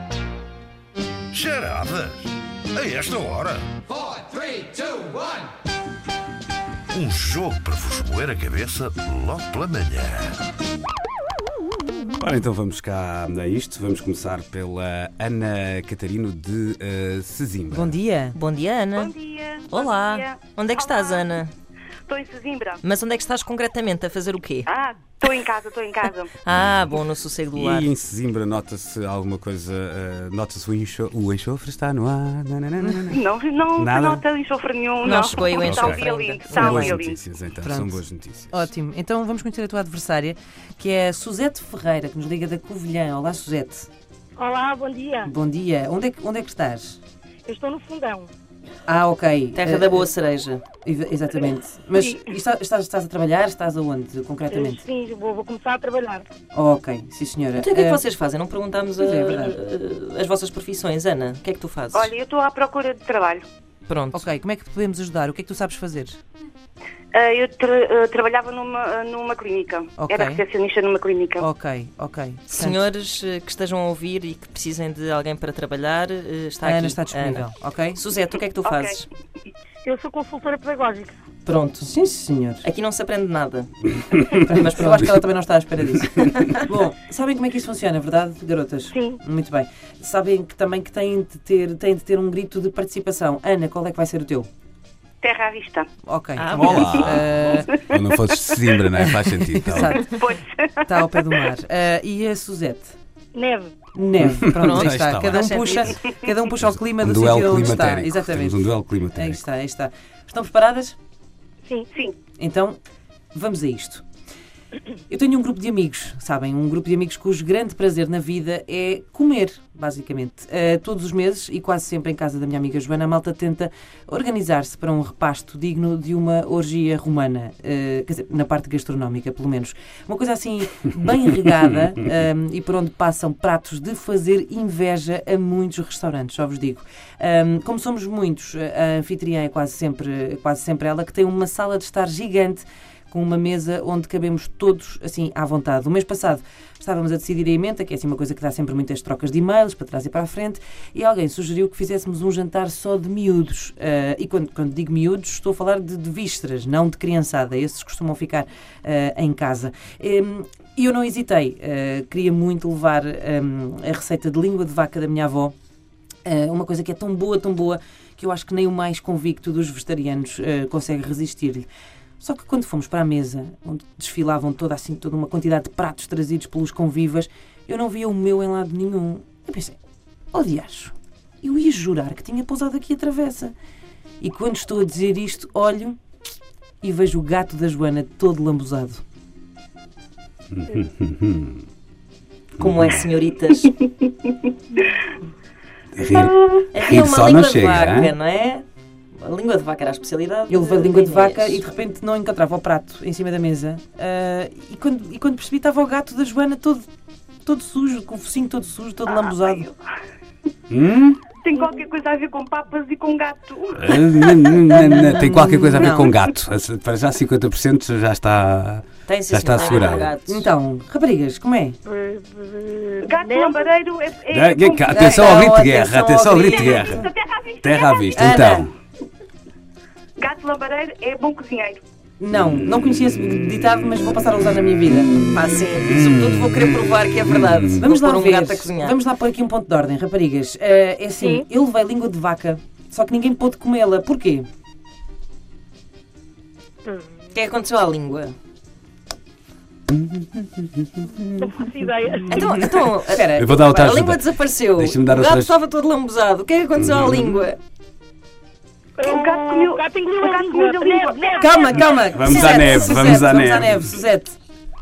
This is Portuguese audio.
piadas? A esta hora? Four, three, two, one. Um jogo para vos moer a cabeça logo pela manhã. Ora, então vamos cá a isto. Vamos começar pela Ana Catarino de eh, Sesimbra. Bom dia. Bom dia, Ana. Bom dia. Olá. Bom dia. Onde é que Olá. estás, Ana? Estou em Sesimbra. Mas onde é que estás concretamente? A fazer o quê? Ah, estou em casa, estou em casa. Ah, bom, no sossego do lar. E em Sesimbra nota-se alguma coisa, eh, nota-se o, enxo- o enxofre está no ar. Nananana. Não, não, Nada? não tenho enxofre nenhum. Não, chegou aí o Está um enxofre dia ainda. lindo, São está um boas dia lindo. notícias, então. Pronto. São boas notícias. Ótimo. Então vamos conhecer a tua adversária, que é a Suzete Ferreira, que nos liga da Covilhã. Olá, Suzete. Olá, bom dia. Bom dia. Onde é que, onde é que estás? Eu estou no fundão. Ah, ok. Terra Eh, da boa cereja. exa- Exatamente. Mas está- estás, estás a trabalhar? Estás aonde, concretamente? Sim, vou, vou começar a trabalhar. Oh, ok, sim, senhora. Então, o que é que Eh, vocês fazem? Não perguntámos Pois é, eh, é verdade. eh, as vossas profissões, Ana. O que é que tu fazes? Olha, eu estou à procura de trabalho. Pronto. Ok, como é que podemos ajudar? O que é que tu sabes fazer? Ah, eu tra- ah, trabalhava numa, numa clínica. Ok. Era recepcionista numa clínica. Oh, Ok, ok. Portanto, Senhores eh, que estejam a ouvir e que precisem de alguém para trabalhar, eh, está a Ana aqui. está disponível, Ana. ok? Suzete, o que é que tu Ok. fazes? Eu sou consultora pedagógica. Pronto. Sim, senhor. Aqui não se aprende nada. Mas eu acho que ela também não está à espera disso. Bom, sabem como é que isto funciona, verdade, garotas? Sim. Muito bem. Sabem que também que têm de ter, têm de ter um grito de participação. Ana, qual é que vai ser o teu? Terra à vista. Ok. Ah, tá bom. Olá! Ah, Ou não fosses de Sesimbra, não é? Faz sentido. tá bom. Exato, Pois. está ao pé do mar. Ah, e a Suzete? Neve. Neve, pronto, aí Pronto, está está. Cada um, lá. puxa, cada um puxa o clima Um do duelo sítio onde está. climatérico. Temos Exatamente. um duelo Aí climatérico. está, aí está. Estão preparadas? Sim. Sim. Então, vamos a isto. Eu tenho um grupo de amigos, sabem? Um grupo de amigos cujo grande prazer na vida é comer, basicamente. Eh, todos os meses e quase sempre em casa da minha amiga Joana, a malta tenta organizar-se para um repasto digno de uma orgia romana. eh, quer dizer, na parte gastronómica, pelo menos. Uma coisa assim bem regada ehm, e por onde passam pratos de fazer inveja a muitos restaurantes, já vos digo. Ehm, como somos muitos, a anfitriã é quase sempre, quase sempre ela, que tem uma sala de estar gigante com uma mesa onde cabemos todos assim à vontade. O mês passado estávamos a decidir a emenda, que é assim uma coisa que dá sempre muitas trocas de e-mails para trás e para a frente, e alguém sugeriu que fizéssemos um jantar só de miúdos. Ah, e quando, quando digo miúdos, estou a falar de, de vistras, não de criançada. Esses costumam ficar ah, em casa. Em, E eu não hesitei. Ah, queria muito levar hum, a receita de língua de vaca da minha avó eh, uma coisa que é tão boa, tão boa, que eu acho que nem o mais convicto dos vegetarianos eh, consegue resistir-lhe. Só que quando fomos para a mesa, onde desfilavam toda, assim, toda uma quantidade de pratos trazidos pelos convivas, eu não via o meu em lado nenhum. Eu pensei, oh diacho, eu ia jurar que tinha pousado aqui a travessa. E quando estou a dizer isto, olho e vejo o gato da Joana todo lambuzado. Como Hum. é, senhoritas? É Rir. Havia Rir É uma só não língua de chega, vaca, hein? não é? A língua de vaca era a especialidade. é Eu levei a da língua de Inês. vaca e de repente não encontrava o prato em cima da mesa. Ah, e, quando, e quando percebi, estava o gato da Joana todo, todo sujo, com o focinho todo sujo, todo Ah, lambuzado. Hum? Tem qualquer coisa a ver com papas e com gato. Ah, na- na- na- na- Tem qualquer coisa a ver Não. com gato. Para já 50% já está. Tem, sim, Já está senhora, tem assegurado. gatos. Então, raparigas, como é? Gato lambareiro é. é Ah, que- com- Atenção ao grito de atenção guerra, ao atenção ao grito grito. de Terra à guerra. vista, terra à vista. Terra à vista, Ana. então. Gato lambareiro é bom cozinheiro. Não, não conhecia esse tipo ditado, mas vou passar a usar na minha vida. Pá, sim. Sobretudo vou querer provar que é verdade. Vamos vou lá pôr um ver. gato a cozinhar. Vamos lá pôr aqui um ponto de ordem, raparigas. Ah, é assim, eu levei língua de vaca, só que ninguém pôde comê-la. Porquê? O que é que aconteceu à língua? Não faço ideia. Um Então, então Espera, Eu vou dar outra a língua ajuda. desapareceu. Deixa-me dar o outra Hum. gato ajuda. estava todo lambuzado. O que é que aconteceu à língua? O gato comeu- O É um gato engoliu o a gato língua. comeu a língua. Neve, neve, calma, neve. calma. Vamos à Suzete, neve, Suzete, vamos à Vamos à neve. neve, Suzete.